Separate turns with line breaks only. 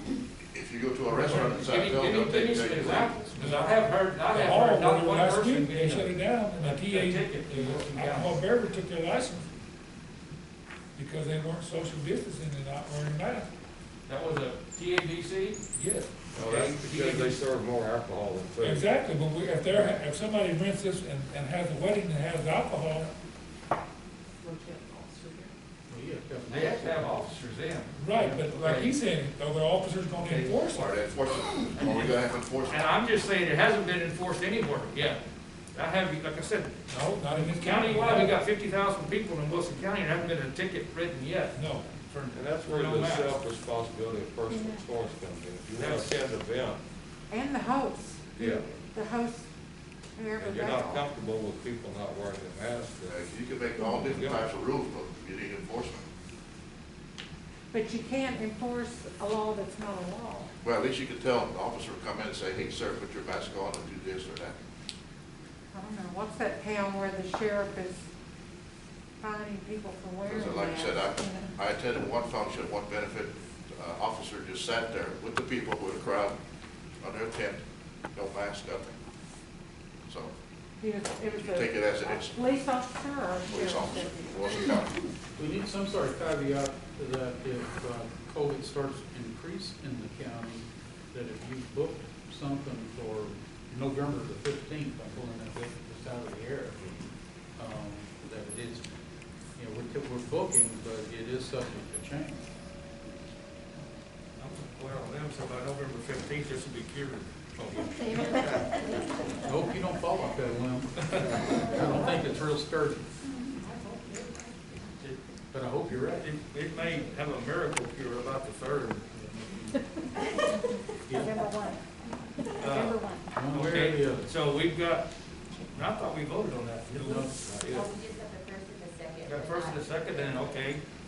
if you go to a restaurant in
Give me-
Southville,
give
they'll
me-
take
Give me
take
some
you
examples, because I have heard, I have heard
The hall,
Oh, not
where
one
last
person
week, They shut it
getting a.
down, and
a
the TA,
ticket in Wilson County.
alcohol beverage took their license because they weren't social distancing and not wearing masks.
That was a TABC?
Yes.
Well, that's because they serve more alcohol than food.
Exactly, but we, if they're, if somebody rents this and, and has a wedding and has alcohol,
Well, yeah, Kevin.
They have to have officers in.
right, but like he's saying, are the officers gonna
Okay.
enforce
Or
it?
they enforce it, or we gonna have
And
enforcement.
I'm just saying, it hasn't been enforced anywhere yet. I have, like I said,
No, not in this county.
countywide, we got fifty thousand people in Wilson County, and haven't been a ticket written yet
No,
for
And that's where
no
the
mask.
self-responsibility of personal choice comes in. If you have a sad event,
And the host.
Yeah.
The host, whoever
and
they
you're not
are.
comfortable with people not wearing their masks,
Uh,
then
You can make all different types of rules, but you need enforcement.
But you can't enforce a law that's not a law.
Well, at least you can tell the officer, come in and say, hey, sir, put your mask on and do this or that.
I don't know, what's that town where the sheriff is finding people for wearing
Because
masks?
like I said,
you
I, I attended one function, one benefit, uh, officer just sat there with the people, with the crowd, under a tent, no mask, nothing. So,
know? He was- It was
take
a
it as it is.
police officer or a
police
sheriff?
officer,
deputy?
Wilson County.
We need some sort of caveat that if uh, COVID starts to increase in the county, that if you booked something for November the fifteenth, I'm pulling that date just out of the air, um, that it is, you know, we're, t- we're booking, but it is subject to change.
Well, them, so by November fifteenth, this will be cured.
I hope you don't fall off that limb. I don't think it's real sturdy,
It-
but I hope you're right.
It, it may have a miracle cure about the third.
Yeah.
November one,
Uh,
November one.
One way or the
Okay,
other.
so we've got, I thought we voted on that. didn't we?
No.
Yeah.
Oh, we just got the first and the second.
Got
but
first and
not-
a second, then, okay.